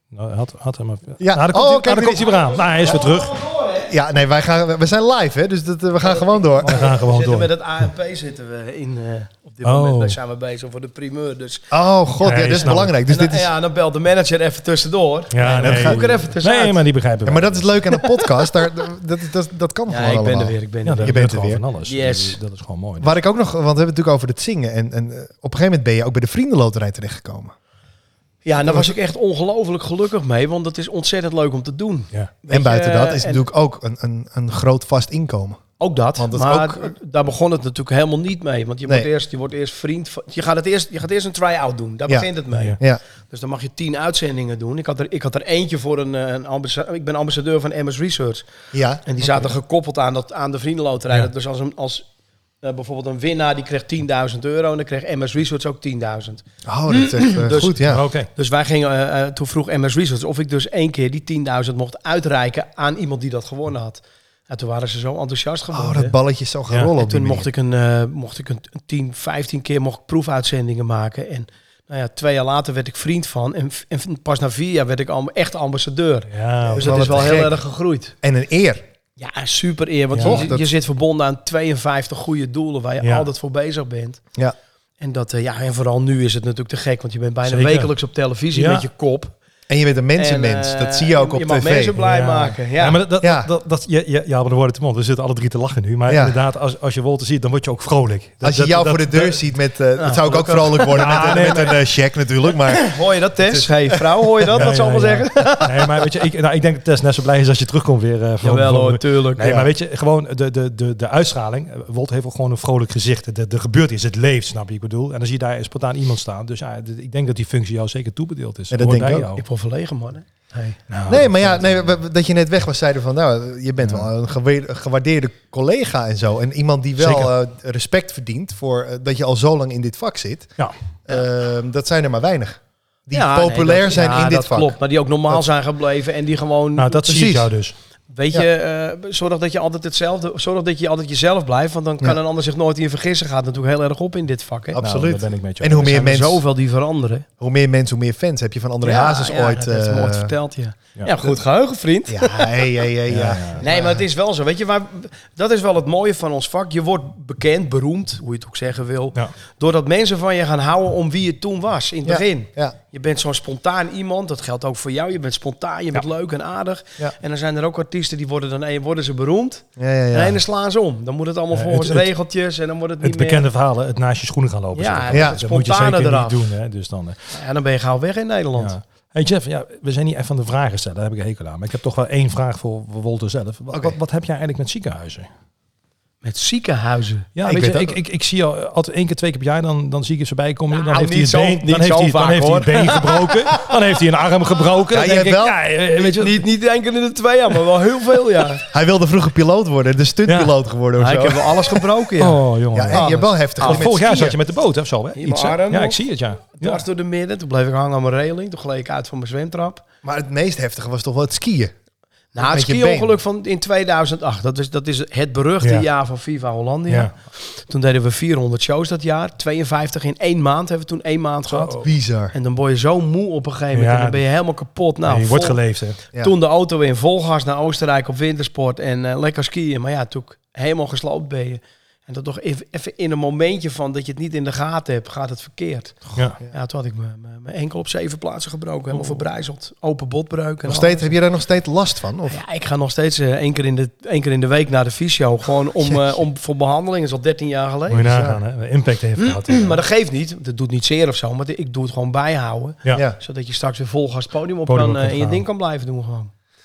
Nou, had, had hem even. Ja. Ja, Oh, daar komt, oké, hij, daar dit komt hij weer aan. Nou, hij is weer terug. Ja, nee, wij gaan, we zijn live, hè? Dus dat, eh, we gaan gewoon door. We gaan We gewoon zitten door. met het ANP zitten we in. eh, op dit Oh. moment Wij zijn we bezig voor de primeur. Dus, Oh god, Nee, ja, dat is snap ik. belangrijk. Dus en dan, dit is... ja, dan belt de manager even tussendoor. Ja, dat nee. ga ik er even tussenuit. Nee, maar die begrijpen Ja, we. maar dat is leuk aan de podcast. Daar, dat, dat, dat kan Ja, gewoon ik ben allemaal. er weer. Ik ben Ja, er daar Je je bent bent er gewoon weer. van alles. Yes. Dus Dat is gewoon mooi. Waar ik ook nog, want we hebben het natuurlijk over het zingen. En, en eh, op een gegeven moment ben je ook bij de vriendenloterij terechtgekomen. Ja, en daar was ik echt ongelooflijk gelukkig mee, want het is ontzettend leuk om te doen. Ja. Weet En buiten je, dat is en natuurlijk ook een, een, een groot vast inkomen. ook dat, want dat is maar ook- daar begon het natuurlijk helemaal niet mee, want je, Nee. wordt, eerst, je wordt eerst vriend, van- je gaat, het eerst, je gaat eerst een try-out doen, daar Ja. begint het mee. Ja. Ja, Dus dan mag je tien uitzendingen doen. Ik had er, ik had er eentje voor een, eh, een ambassa- ik ben ambassadeur van MS Research. ja. En die zaten gekoppeld aan, dat, aan de vriendenloterij. Ja. Dat Dus als, een, als eh, bijvoorbeeld een winnaar, die kreeg 10.000 euro. En dan kreeg MS Research ook 10.000. Oh, dat is echt eh, Dus- goed, ja. Oké. Dus wij gingen, eh, eh, toen vroeg MS Research of ik dus één keer die 10.000 mocht uitreiken aan iemand die dat gewonnen had. En toen waren ze zo enthousiast Oh, geworden. dat balletje is zo gaan Ja, rollen en op die toen manier. mocht ik, een, eh, mocht ik een, een 10, 15 keer mocht ik proefuitzendingen maken. En nou ja, twee jaar later werd ik vriend van. En, v- en pas na vier jaar werd ik al echt ambassadeur. Ja, Dus wel dat is wat wel te gek. heel erg gegroeid. En een eer. Ja, super eer. Want Ja. je- Toch, je, dat- zit verbonden aan 52 goede doelen waar je Ja. altijd voor bezig bent. Ja. En, dat, eh, ja, en vooral nu is het natuurlijk te gek, want je bent bijna Zeker. wekelijks op televisie Ja. met je kop. En je bent een En, mensenmens. eh, dat zie je ook op je tv. mag mensen blij Ja. maken. Ja. Ja, maar dat, dat, Ja. dat, dat, ja, ja, ja, maar de woorden te mond. We zitten alle drie te lachen nu. Maar Ja. inderdaad, als, als je Wolter ziet, dan word je ook vrolijk. Dat- Als je dat- jou dat- voor de deur dat- ziet met... eh, dat zou ik ook vrolijk worden met, een- met een eh, check natuurlijk. Maar Hoor je dat, Tess? Hey, vrouw, hoor je dat? Ja, wat ze ja, allemaal ja. zeggen? Nee, maar weet je, ik, nou, ik denk dat Tess net zo blij is als je terugkomt weer. eh, van, Jawel van- hoor, tuurlijk. Nee, Ja. maar weet je, gewoon de, de, de, de uitstraling. Eh, Wolt heeft ook gewoon een vrolijk gezicht. Er- Er gebeurt iets, het leeft, snap je? Ik bedoel, en dan zie je daar spontaan iemand staan. Dus ja, d- ik denk dat die functie jou zeker toebedeeld is. Ja, dat Hoort denk ik bij ook. Ik word verlegen, man. hè. Hey. Nou, nee, maar ja, nee, we- we- Oh, dat je net weg was, zeiden van... Nou, je bent Ja. wel een gewe- gewaardeerde collega en zo. En iemand die wel Zeker. eh, respect verdient voor eh, dat je al zo lang in dit vak zit. Ja. Ehm, dat zijn er maar weinig. Die Ja, nee, populair dat- zijn ja, in dit dat vak. klopt. Maar die ook normaal Dat- zijn gebleven en die gewoon... nou dat zie ik Precies. jou dus. Weet Ja. je, eh, zorg dat je altijd hetzelfde, zorg dat je altijd jezelf blijft, want dan kan Ja. een ander zich nooit in vergissen. Gaat natuurlijk heel erg op in dit vak. Hè? Ab- Er Absoluut. Nou, daar ben ik met je En eens. hoe meer zijn er mensen, zoveel die veranderen. hoe meer mensen, hoe meer fans heb je van André Hazes ja, ooit. Dat eh, wordt verteld, ja. Ja. ja. goed geheugen, vriend. Ja, hey, hey, hey, ja. Ja, ja. Nee, maar het is wel zo. Weet je, waar, dat is wel het mooie van ons vak. Je wordt bekend, beroemd, hoe je het ook zeggen wil. Ja. Doordat mensen van je gaan houden om wie je toen was in het Ja. begin. Ja. Je bent zo'n spontaan iemand. Dat geldt ook voor jou. Je bent spontaan, je bent leuk en aardig. Ja. En dan zijn er ook artiesten die worden dan eh, worden ze beroemd. Ja, ja, ja. En dan slaan ze om. Dan moet het allemaal Ja, volgens het- het- regeltjes en dan wordt het niet Het bekende verhaal, hè, het naast je schoenen gaan lopen. meer. Ja, zeg. en Ja. dat dat moet je spontane zeker eraf. niet doen. Hè? Dus dan, eh, En dan ben je gauw weg in Nederland. ja. Hey Jeff, ja, we zijn niet echt van de vragen stellen, daar heb ik een hekel aan. Maar ik heb toch wel één vraag voor voor Wolter zelf. Wat, Oké. wat, wat heb jij eigenlijk met ziekenhuizen? Met ziekenhuizen. Ja, Ik ik, weet weet je, dat- ik, ik, ik zie al altijd één keer, twee keer per jaar, dan, dan zie ik ze voorbij komen. Nou, dan heeft hij niet het zo- been, niet dan heeft zo hij, dan vaak, heeft hij het hoor. been gebroken, dan heeft hij een arm gebroken. Ja, Dan je hebt denk ik, wel- ja, eh, weet je, Niet, niet enkele de twee jaar, maar wel heel veel jaar. Hij wilde vroeger piloot worden, de stuntpiloot geworden of Ja, ik zo. heb wel alles gebroken, ja. Oh jongen. Ja, en je hebt wel heftig. Want met Ah, vorig jaar skiën. zat je met de boot hè, of zo, hè? Hier, Iets, mijn hè? arm Ja, nog. ik zie het, ja. ja. dwars door de midden. Toen bleef ik hangen aan mijn railing. Toen gleed ik uit van mijn zwemtrap. Maar het meest heftige was toch wel het skiën. Nou, Met het je been. ski-ongeluk van in 2008. Dat is, dat is het beruchte Ja. jaar van Viva Hollandia. Ja. Toen deden we 400 shows dat jaar. 52 in één maand hebben we toen één maand Oh. gehad. Bizar. En dan word je zo moe op een gegeven moment. Ja. En dan ben je helemaal kapot. Nou, Nee, je wordt vol- geleefd, hè? Ja. Toen de auto in volgas naar Oostenrijk op wintersport. En eh, lekker skiën. Maar ja, toen ik helemaal gesloopt ben je. En dat toch even, even in een momentje van dat je het niet in de gaten hebt, gaat het verkeerd. Ja. Ja, toen had ik mijn- mijn mijn enkel op zeven plaatsen gebroken. Helemaal verbrijzeld. Open botbreuk. en Nog alles. steeds, heb je daar nog steeds last van? Of? Ja, ik ga nog steeds eh, één, keer in de, één keer in de week naar de fysio. Gewoon om, eh, om, voor behandeling. Dat is al 13 jaar Moet je geleden. nagaan, hè? De impact Mm, heeft gehad. hè. Maar dat geeft niet. Dat doet niet zeer of zo. Maar ik doe het gewoon bijhouden. Ja. Ja. Zodat je straks weer vol gas het podium op Podium op kan eh, kunt en je gaan. ding kan blijven doen gewoon.